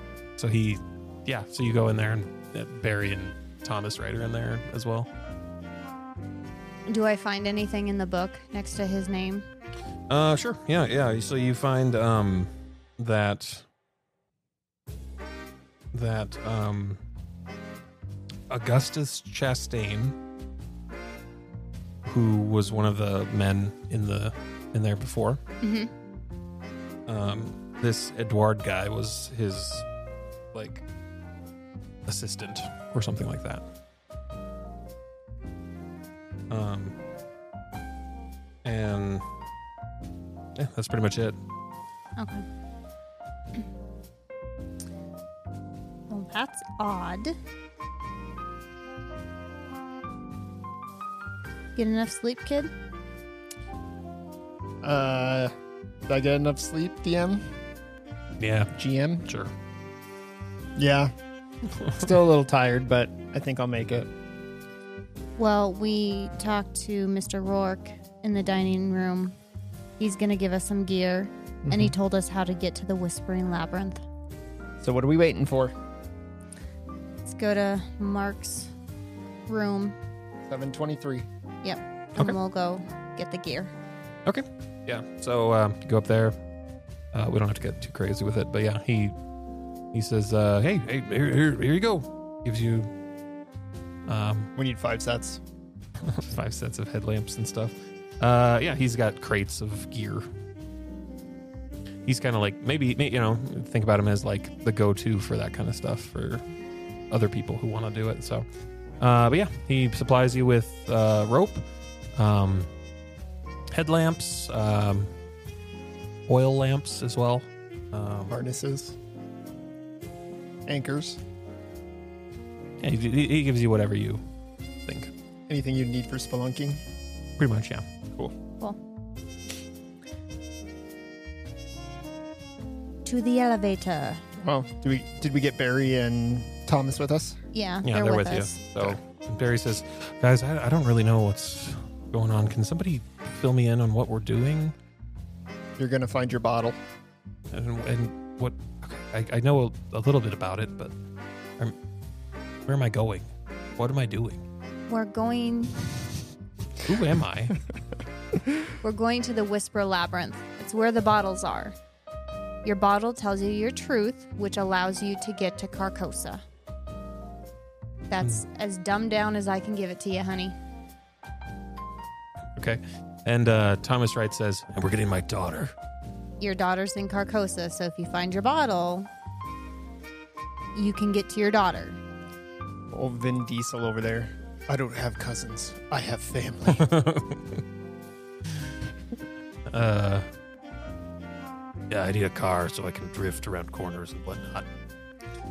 so he, yeah. So you go in there, and uh, Barry and Thomas Wright are in there as well. Do I find anything in the book next to his name? Uh, sure. Yeah, yeah. So you find um that that um Augustus Chastain, who was one of the men in the in there before, Mm-hmm. um, this Edouard guy was his like assistant or something like that. Um, and yeah, that's pretty much it. Okay. Well, that's odd. Get enough sleep, kid? Uh, did I get enough sleep, DM? Yeah, GM? sure. Yeah. Still a little tired, but I think I'll make it. Well, we talked to Mr. Rourke in the dining room. He's going to give us some gear, and he told us how to get to the Whispering Labyrinth. So, what are we waiting for? Let's go to Mark's room. 723. Yep. Okay. And we'll go get the gear. Okay. Yeah. So um, you go up there. Uh, we don't have to get too crazy with it, but yeah, he he says, uh, "Hey, hey, here, here, here you go." Gives you um, We need five sets. five sets of headlamps and stuff. Uh, yeah, he's got crates of gear. He's kind of like maybe may- you know think about him as like the go-to for that kind of stuff for other people who want to do it. So, uh, but yeah, he supplies you with uh, rope, um, headlamps, um, oil lamps as well. Um, Harnesses. Anchors. yeah, he, he he gives you whatever you think, Anything you'd need for spelunking. pretty much. Yeah. To the elevator. Well, do we did we get Barry and Thomas with us? Yeah, Yeah, they're, with, you. us. So Barry says, "Guys, I, I don't really know what's going on. Can somebody fill me in on what we're doing You're gonna find your bottle. and, and what? Okay, I, I know a, a little bit about it, but I'm, where am I going? What am I doing? We're going Who am I? We're going to the Whisper Labyrinth. It's where the bottles are. Your bottle tells you your truth, which allows you to get to Carcosa. That's as dumbed down as I can give it to you, honey. okay." And uh, Thomas Wright says, "And we're getting my daughter." Your daughter's in Carcosa, so if you find your bottle, you can get to your daughter. Old Vin Diesel over there. I don't have cousins. I have family. Uh, yeah, I need a car so I can drift around corners and whatnot.